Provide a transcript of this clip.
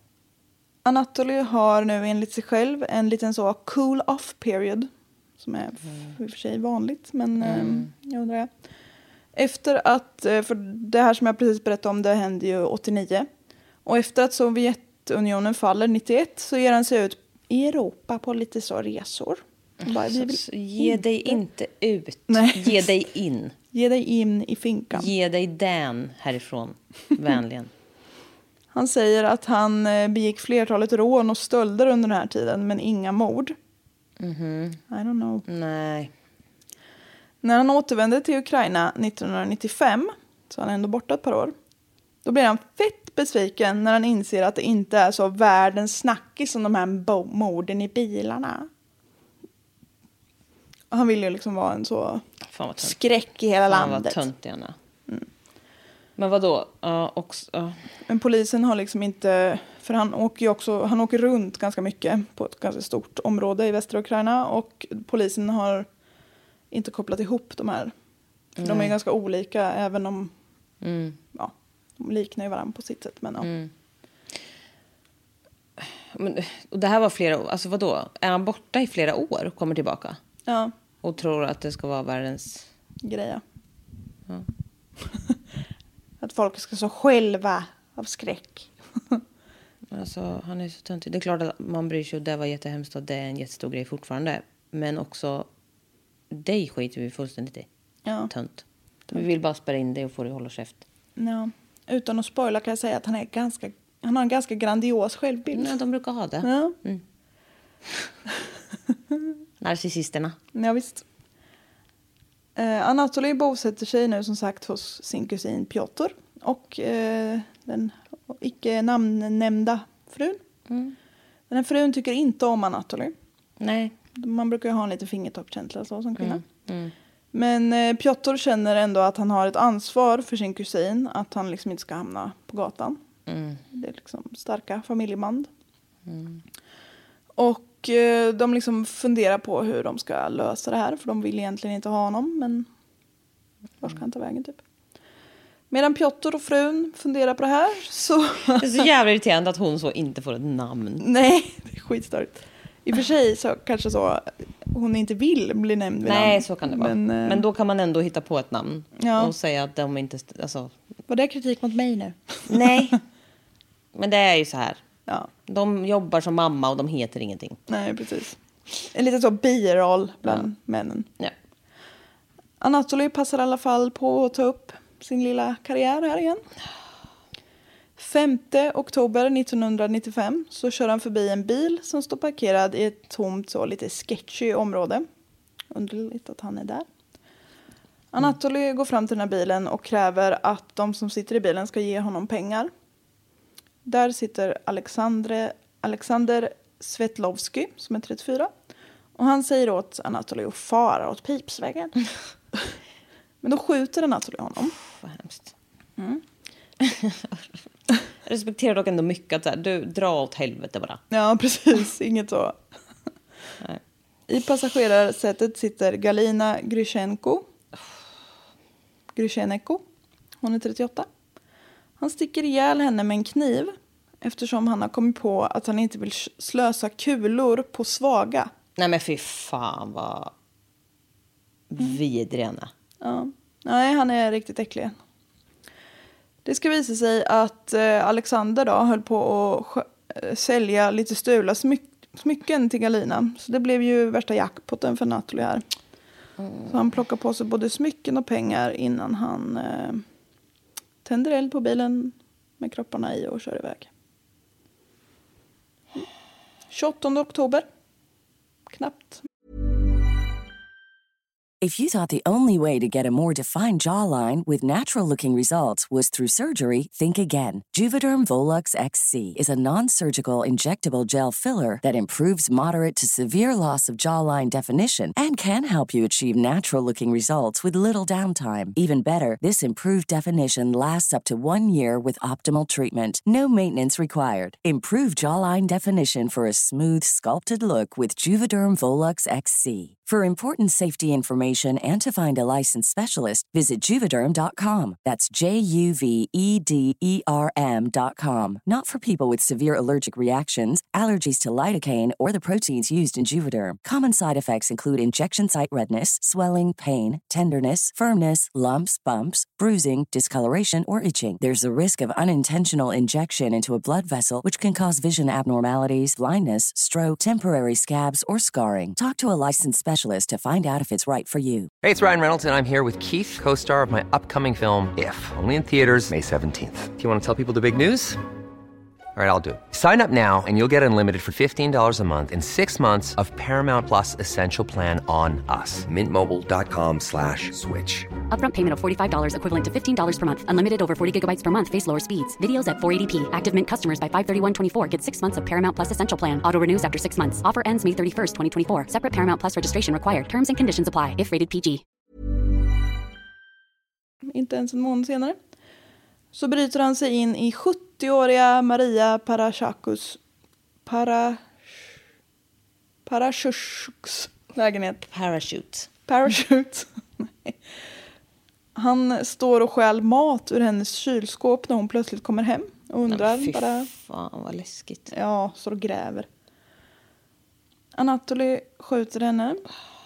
Anatoly har nu enligt sig själv en liten så cool off period. Som är Mm. f- i och för sig vanligt, men eh, jag undrar. det. Efter att, eh, för det här som jag precis berättade om, det hände ju 89. Och efter att Sovjetunionen faller 91 så ger han sig ut i Europa på lite så resor. Han bara, "Vi vill Så, Mm. ge dig inte ut. Nej. Ge dig in. Ge dig in i finkan. Ge dig den härifrån. Vänligen. Han säger att han eh, begick flertalet rån och stölder under den här tiden, men inga mord. Mm-hmm. I don't know. Nej. När han återvände till Ukraina 1995, så han är ändå borta ett par år, då blir han fett besviken när han inser att det inte är så världens snackis som de här bo- morden i bilarna. Han vill ju liksom vara en så Fan vad tönt. skräck i hela Fan vad landet. töntig han är. Mm. Men vadå? Ja, också... ja. Men polisen har liksom inte, för han åker ju också, han åker runt ganska mycket på ett ganska stort område i västra Ukraina och polisen har inte kopplat ihop de här. För de är ganska olika även om, ja, de liknar ju varandra på sitt sätt. Men, ja. Men, och det här var flera år. Alltså vadå? Är han borta i flera år och kommer tillbaka? ja, Och tror att det ska vara världens... greja. att folk ska så själva av skräck. Alltså, han är så töntig. Det är klart att man bryr sig och det var jättehemskt och det är en jättestor grej fortfarande. Men också, dig skiter vi fullständigt i. Ja. Tönt. Vi vill bara spärra in dig och få dig att hålla käft. Ja. Utan att spoila kan jag säga att han, är ganska, han har en ganska grandios självbild. Nej, de brukar ha det. Ja. Narcissisterna. Ja, visst. Eh, Anatoly bosätter sig nu som sagt hos sin kusin Piotr och eh, den icke namnnämnda frun. Den här frun tycker inte om Anatoly. Nej. Man brukar ju ha en liten fingertoppkänsla så som kvinna. Men eh, Piotr känner ändå att han har ett ansvar för sin kusin, att han liksom inte ska hamna på gatan. Det är liksom starka familjeband. Och eh, de liksom funderar på hur de ska lösa det här, för de vill egentligen inte ha honom, men vart ska han ta vägen typ? Medan Piotr och frun funderar på det här så... Det är så jävla irriterande att hon så inte får ett namn. Nej, det är skitstörigt. I och för sig så kanske så hon inte vill bli nämnd vid Nej, namn. så kan det vara. Men, eh, Men då kan man ändå hitta på ett namn Ja. och säga att de inte... st- Alltså, Var det kritik mot mig nu? nej. Men det är ju så här. Ja, De jobbar som mamma och de heter ingenting. nej precis. En liten så biroll bland männen. Ja. Anatoly passar i alla fall på att ta upp sin lilla karriär här igen. 5 oktober 1995 så kör han förbi en bil som står parkerad i ett tomt så lite sketchy område. Underligt att han är där. Anatoly går fram till den här bilen och kräver att de som sitter i bilen ska ge honom pengar. Där sitter Alexandre, Alexander Svetlovsky som är 34. Och han säger åt Anatoly att fara åt pipsvägen. Men då skjuter Anatoly honom. Pff, Vad hemskt. Mm. Jag respekterar dock ändå mycket att så här, du dra åt helvete bara. Ja, precis. Inget så. Nej. I passagerarsätet sitter Galina Gryshenko. Grysheneko. Hon är 38. Han sticker ihjäl henne med en kniv eftersom han har kommit på att han inte vill slösa kulor på svaga. Nej men fy fan vad Mm. vidrig han är. Ja. Nej, han är riktigt äcklig. Det ska visa sig att eh, Alexander då höll på att skö- eh, sälja lite stulna smyck smycken till Galina. Så det blev ju värsta jackpotten för Nathalie här. Så han plockar på sig både smycken och pengar innan han eh, tänder eld på bilen med kropparna i och kör iväg. 28 oktober. Knappt If you thought the only way to get a more defined jawline with natural looking results was through surgery, think again. Juvederm Volux XC is a non surgical injectable gel filler that improves moderate to severe loss of jawline definition and can help you achieve natural looking results with little downtime. Even better, this improved definition lasts up to one year with optimal treatment. No maintenance required. Improve jawline definition for a smooth, sculpted look with Juvederm Volux XC. For important safety information and to find a licensed specialist, visit juvederm.com. That's J U V E D E R M.com. Not for people with severe allergic reactions, allergies to lidocaine, or the proteins used in Juvederm. Common side effects include injection site redness, swelling, pain, tenderness, firmness, lumps, bumps, bruising, discoloration, or itching. There's a risk of unintentional injection into a blood vessel, which can cause vision abnormalities, blindness, stroke, temporary scabs, or scarring. Talk to a licensed specialist to find out if it's right for you. Hey, it's Ryan Reynolds, and I'm here with Keith, co star of my upcoming film, If, only in theaters, May 17th. Do you want to tell people the big news? All right, I'll do it. Sign up now and you'll get unlimited for $15 a month in six months of Paramount Plus Essential Plan on us. Mintmobile.com slash switch. Upfront payment of $45 equivalent to $15 per month. Unlimited over 40 gigabytes per month. Face lower speeds. Videos at 480p. Active Mint customers by 531.24 get six months of Paramount Plus Essential Plan. Auto renews after six months. Offer ends May 31st, 2024. Separate Paramount Plus registration required. Terms and conditions apply if rated PG. inte ens en månad senare, så bryter han sig in i 70-åriga Maria Parachakus para, Parashuks lägenhet. Parachute. Parachute. Nej. han står och stjäl mat ur hennes kylskåp när hon plötsligt kommer hem och undrar Nej, men fy bara fan vad läskigt. Ja, så och gräver. Anatoly skjuter henne,